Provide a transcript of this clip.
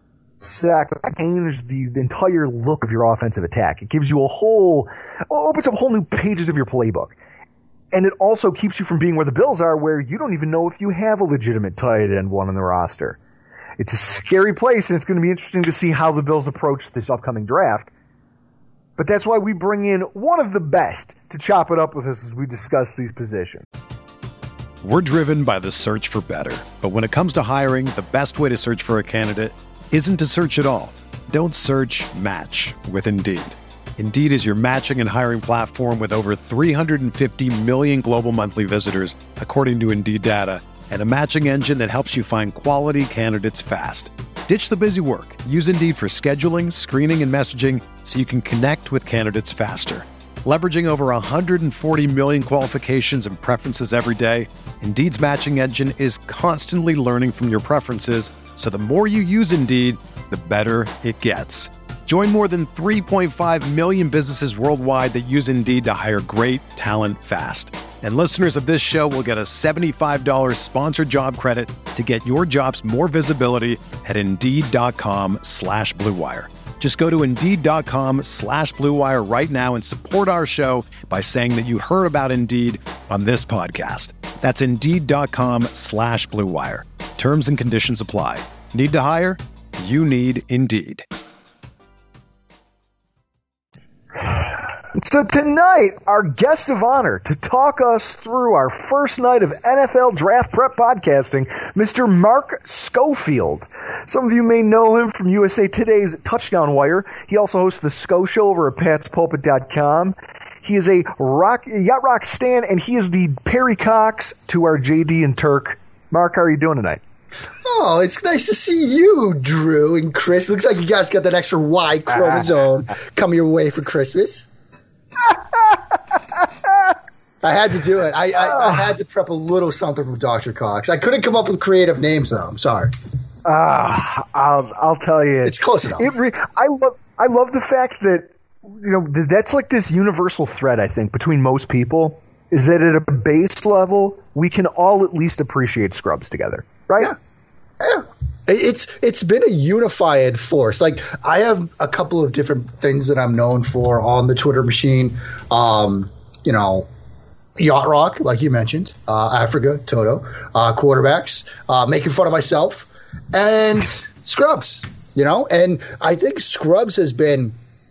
sack, that changes the, the entire look of your offensive attack. It gives you a whole, opens up whole new pages of your playbook. And it also keeps you from being where the Bills are, where you don't even know if you have a legitimate tight end one on the roster. It's a scary place, and it's going to be interesting to see how the Bills approach this upcoming draft. But that's why we bring in one of the best to chop it up with us as we discuss these positions. We're driven by the search for better. But when it comes to hiring, the best way to search for a candidate isn't to search at all. Don't search match with Indeed. Indeed is your matching and hiring platform with over 350 million global monthly visitors, according to Indeed data, and a matching engine that helps you find quality candidates fast. Ditch the busy work. Use Indeed for scheduling, screening, and messaging so you can connect with candidates faster. Leveraging over 140 million qualifications and preferences every day, Indeed's matching engine is constantly learning from your preferences, so the more you use Indeed, the better it gets. Join more than 3.5 million businesses worldwide that use Indeed to hire great talent fast. And listeners of this show will get a $75 sponsored job credit to get your jobs more visibility at Indeed.com slash BlueWire. Just go to Indeed.com slash BlueWire right now and support our show by saying that you heard about Indeed on this podcast. That's Indeed.com slash BlueWire. Terms and conditions apply. Need to hire? You need Indeed. So tonight, our guest of honor to talk us through our first night of NFL draft prep podcasting, Mr. Mark Schofield. Some of you may know him from USA Today's Touchdown Wire. He also hosts the Sco Show over at patspulpit.com. He is a rock, yacht rock stan, and he is the Perry Cox to our JD and Turk. Mark, how are you doing tonight? Oh, it's nice to see you, Drew and Chris. Looks like you guys got that extra Y chromosome coming your way for Christmas. I had to do it. I, I, I, had to prep a little something from Dr. Cox. I couldn't come up with creative names, though. I'm sorry. Ah, uh, I'll I'll tell you, it's close enough. It re- I love I love the fact that you know that's like this universal thread I think between most people is that at a base level we can all at least appreciate Scrubs together, right? Yeah. yeah. It's it's been a unified force. Like I have a couple of different things that I'm known for on the Twitter machine. Um, you know, yacht rock, like you mentioned, uh, Africa, Toto, uh, quarterbacks, uh, making fun of myself, and Scrubs. You know, and I think Scrubs has been